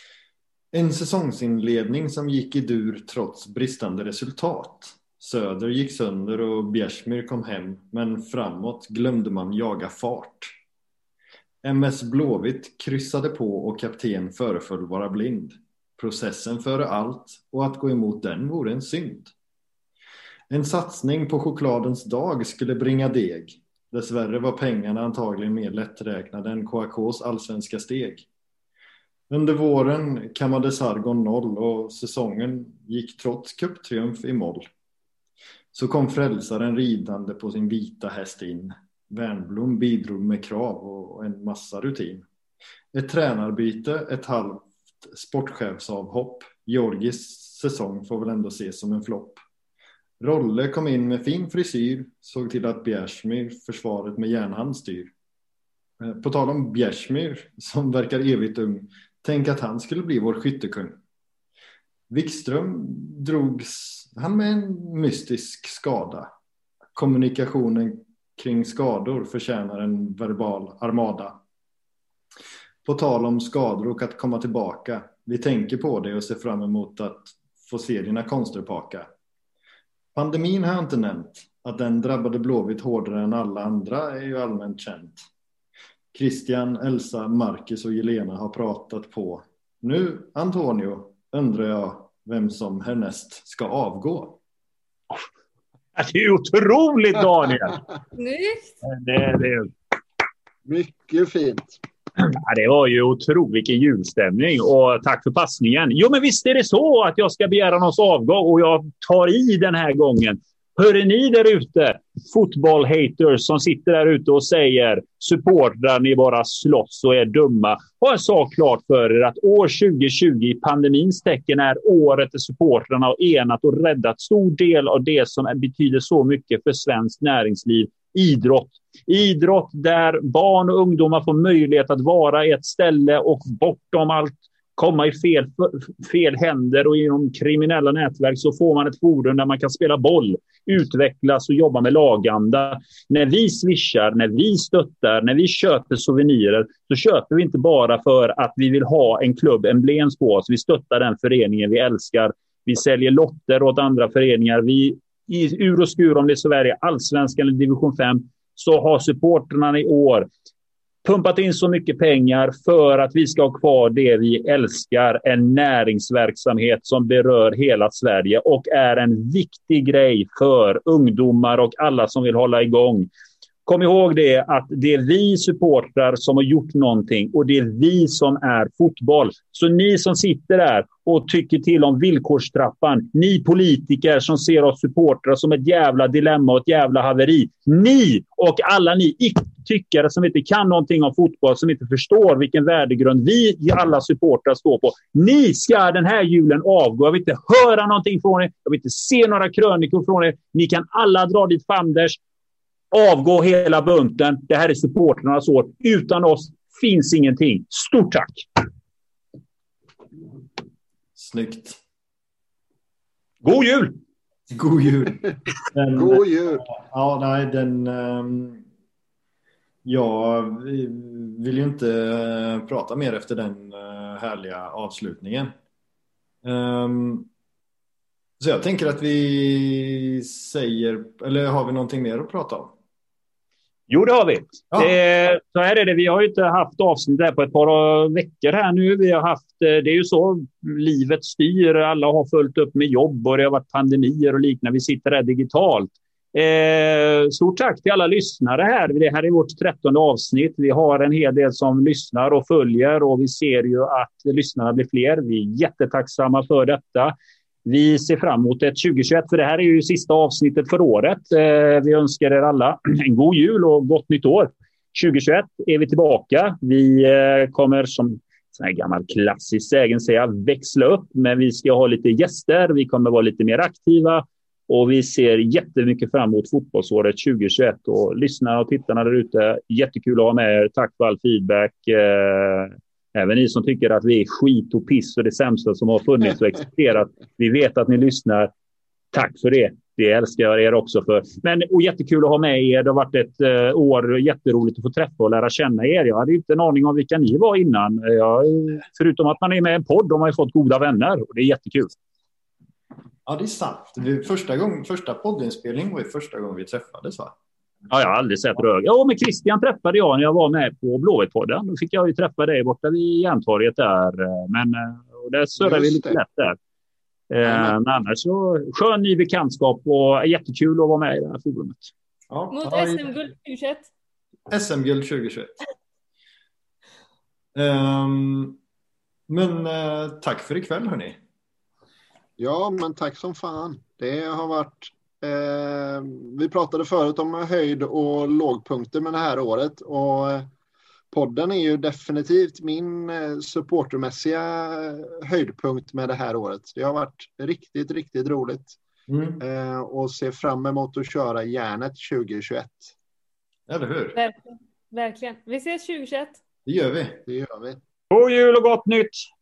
En säsongsinledning som gick i dur trots bristande resultat. Söder gick sönder och Bjärsmyr kom hem, men framåt glömde man jaga fart. MS Blåvitt kryssade på och kapten föreföll vara blind. Processen före allt och att gå emot den vore en synd. En satsning på chokladens dag skulle bringa deg. Dessvärre var pengarna antagligen mer lätträknade än KAKs allsvenska steg. Under våren kammade Sargon noll och säsongen gick trots cuptriumf i moll. Så kom frälsaren ridande på sin vita häst in. Wernbloom bidrog med krav och en massa rutin. Ett tränarbyte, ett halvt sportchefsavhopp. Georgis säsong får väl ändå ses som en flopp. Rolle kom in med fin frisyr, såg till att Bjärsmyr försvaret med järnhand styr. Eh, på tal om Bjärsmyr, som verkar evigt ung, tänk att han skulle bli vår skyttekung. Wikström drogs han med en mystisk skada. Kommunikationen kring skador förtjänar en verbal armada. På tal om skador och att komma tillbaka. Vi tänker på det och ser fram emot att få se dina konster Pandemin har jag inte nämnt. Att den drabbade Blåvitt hårdare än alla andra är ju allmänt känt. Christian, Elsa, Marcus och Jelena har pratat på. Nu, Antonio, undrar jag vem som härnäst ska avgå. Det är otroligt Daniel! Snyggt! Det, det... Mycket fint. Ja, det var ju otroligt vilken julstämning och tack för passningen. Jo, men visst är det så att jag ska begära någons avgång och jag tar i den här gången. Hör ni där ute, fotbollhaters som sitter där ute och säger supportrar, ni bara slåss och är dumma. Ha en sak klart för er att år 2020 i pandemins tecken är året där supportrarna har enat och räddat stor del av det som betyder så mycket för svenskt näringsliv, idrott. Idrott där barn och ungdomar får möjlighet att vara i ett ställe och bortom allt komma i fel, fel händer och inom kriminella nätverk så får man ett forum där man kan spela boll, utvecklas och jobba med laganda. När vi swishar, när vi stöttar, när vi köper souvenirer så köper vi inte bara för att vi vill ha en klubb emblems på oss. Vi stöttar den föreningen vi älskar. Vi säljer lotter åt andra föreningar. Vi i ur och skur om det så är allsvenskan eller division 5 så har supportrarna i år pumpat in så mycket pengar för att vi ska ha kvar det vi älskar, en näringsverksamhet som berör hela Sverige och är en viktig grej för ungdomar och alla som vill hålla igång. Kom ihåg det att det är vi supportrar som har gjort någonting och det är vi som är fotboll. Så ni som sitter där och tycker till om villkorstrappan, ni politiker som ser oss supportrar som ett jävla dilemma och ett jävla haveri. Ni och alla ni tyckare som inte kan någonting om fotboll, som inte förstår vilken värdegrund vi alla supportrar står på. Ni ska den här julen avgå. Jag vill inte höra någonting från er. Jag vill inte se några krönikor från er. Ni kan alla dra dit fanders. Avgå hela bunten. Det här är supportrarnas år. Utan oss finns ingenting. Stort tack! Snyggt. God jul! God jul! Den, God jul! Ja, nej, den... Um, jag vill ju inte uh, prata mer efter den uh, härliga avslutningen. Um, så jag tänker att vi säger, eller har vi någonting mer att prata om? Jo, det har vi. Ja. Det, så här är det. Vi har ju inte haft avsnitt där på ett par veckor här nu. Vi har haft, eh, det är ju så livet styr. Alla har följt upp med jobb och det har varit pandemier och liknande. Vi sitter här digitalt. Eh, stort tack till alla lyssnare här. Det här är vårt trettonde avsnitt. Vi har en hel del som lyssnar och följer och vi ser ju att lyssnarna blir fler. Vi är jättetacksamma för detta. Vi ser fram emot ett 2021, för det här är ju sista avsnittet för året. Eh, vi önskar er alla en god jul och gott nytt år. 2021 är vi tillbaka. Vi eh, kommer som en gammal klassisk sägen säga växla upp, men vi ska ha lite gäster. Vi kommer vara lite mer aktiva och vi ser jättemycket fram emot fotbollsåret 2021 och lyssnarna och tittarna där ute. Jättekul att ha med er. Tack för all feedback. Eh, Eh, Även ni som tycker att vi är skit och piss och det sämsta som har funnits och existerat. Vi vet att ni lyssnar. Tack för det. Det älskar jag er också för. Men och jättekul att ha med er. Det har varit ett uh, år jätteroligt att få träffa och lära känna er. Jag hade inte en aning om vilka ni var innan. Jag, förutom att man är med i en podd har man ju fått goda vänner och det är jättekul. Ja, det är sant. Första, gång, första poddinspelningen var ju första gången vi träffades va? Ja, jag har aldrig sett rög. Ja, men Christian träffade jag när jag var med på Blåvittpodden. Då fick jag ju träffa dig borta vid Järntorget där. Men och där surrade vi lite lätt där. Eh, men annars så skön ny bekantskap och jättekul att vara med i det här forumet. Ja, Mot SM-guld 2021. SM-guld 2021. um, men uh, tack för ikväll hörni. Ja, men tack som fan. Det har varit Eh, vi pratade förut om höjd och lågpunkter med det här året och podden är ju definitivt min eh, supportermässiga höjdpunkt med det här året. Det har varit riktigt, riktigt roligt. Mm. Eh, och ser fram emot att köra järnet 2021. Eller hur? Verkligen. Verkligen. Vi ses 2021. Det gör vi. Det gör vi. God jul och gott nytt!